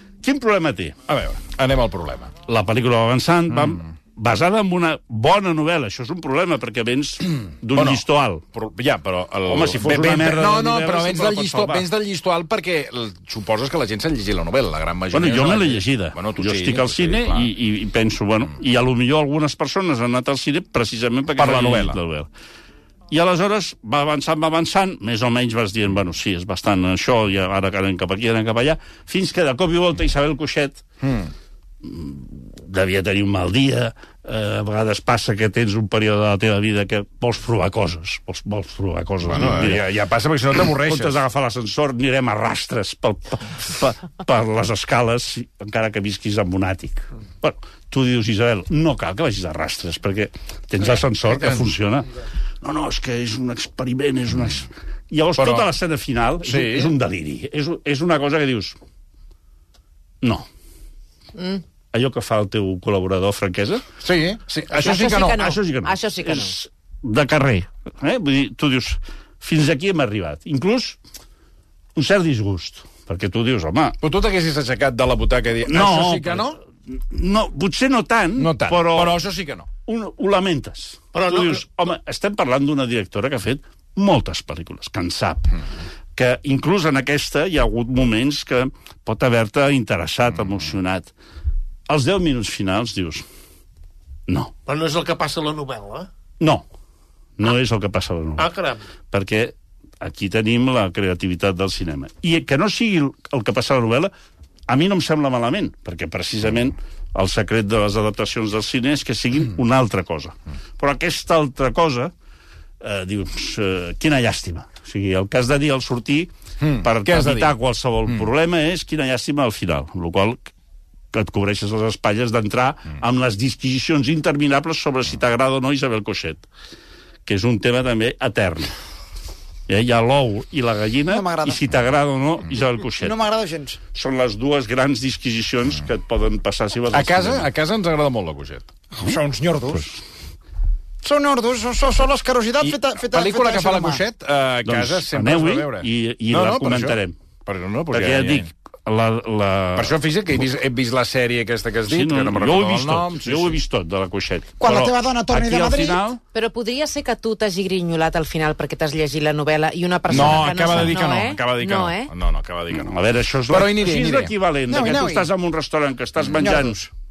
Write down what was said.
Quin problema té? A veure, anem al problema. la pel·lícula va avançant, va basada en una bona novel·la. Això és un problema, perquè vens d'un Bueno. bueno. llistó alt. Però, ja, però... El... Home, si fos Ve- una vens- merda de No, no, novel·la, però sempre vens la del, pots llistó, salvar. vens del llistó alt perquè el- suposes que la gent s'ha llegit la novel·la, la gran majoria. Bueno, jo no me l'he llegit. llegida. Bueno, tu jo sí, estic al tu sí, cine clar. i, i, i penso, bueno, i a lo millor algunes persones han anat al cine precisament perquè Per s'han la llegit novel·la. novel·la. I aleshores va avançant, va avançant, més o menys vas dient, bueno, sí, és bastant això, i ara que anem cap aquí, anem cap allà, fins que de cop i volta Isabel Coixet devia tenir un mal dia, eh, a vegades passa que tens un període de la teva vida que vols provar coses, vols, vols provar coses. Bueno, ja, Mira, ja passa perquè si no en comptes t'avorreixes. d'agafar l'ascensor, anirem a rastres pel, per, per, per les escales, encara que visquis en un àtic. Bueno, tu dius, Isabel, no cal que vagis a rastres, perquè tens l'ascensor que funciona. No, no, és que és un experiment, és una... Llavors, Però- Però... tota l'escena final sí. Sí. és un deliri. És, és una cosa que dius... No. Mm. Allò que fa el teu col·laborador, franquesa, Sí, sí, això sí que no. no. Això sí que no. Això sí que no. És de carrer. Eh? Vull dir, tu dius, fins aquí hem arribat. Inclús un cert disgust, perquè tu dius, home... Però tu t'haguessis aixecat de la butaca i dir, No, això sí que no? No, potser no tant, No tant, però, però això sí que no. un, ho lamentes. Però tu no- dius, home, estem parlant d'una directora que ha fet moltes pel·lícules, que en sap. Que inclús en aquesta hi ha hagut moments que pot haver-te Mm. interessat, emocionat. Als 10 minuts finals dius, no, Però no és el que passa a la novel·la. no, no és el que passa a la novel·la. Ah, caram. perquè aquí tenim la creativitat del cinema. I que no sigui el- el que passa a la novel·la, a mi no em sembla malament, perquè precisament el secret de les adaptacions del cine és que Mm. siguin una altra cosa. Però aquesta altra cosa, eh, dius, eh, quina llàstima. O sigui, el que has de dir al sortir per Mm. Què has de evitar dir? Mm. qualsevol problema és quina llàstima al final, amb la qual cosa que et cobreixes les espatlles d'entrar Mm. amb les disquisicions interminables sobre si t'agrada o no Isabel Coixet, que és un tema també etern. Eh, Hi ha l'ou i la gallina, No m'agrada. i si t'agrada o no Mm. Isabel Coixet. No No m'agrada gens. Són les dues grans disquisicions que et poden passar si vas A al casa, cinema. a casa ens agrada molt la Coixet. Són uns nyordos. Són nyordos, són, són, són les carositats feta, feta, pel·lícula feta que fa la mà. Coixet, eh, a Doncs casa sempre es va aneu-hi veure. i- i la per comentarem. això. Però no, doncs Perquè ja, ja dic, la, la... Per això, fixa't que he vist, he vist la sèrie aquesta que has dit, Sí, no, que no me'n jo ho he recordo vist el nom. tot, jo ho he vist tot, de la coixet. Quan la teva dona torni aquí, de al Madrid- Final, Però podria ser que tu t'hagi grinyolat al final perquè t'has llegit la novel·la i una persona No, que no acaba de sap- dir que no, eh? acaba de dir que no. no, eh? No, no, acaba de dir que no. a veure, això és, Però hi aniré, això és hi aniré. l'equivalent de No, que no tu hi. estàs en un restaurant que estàs menjant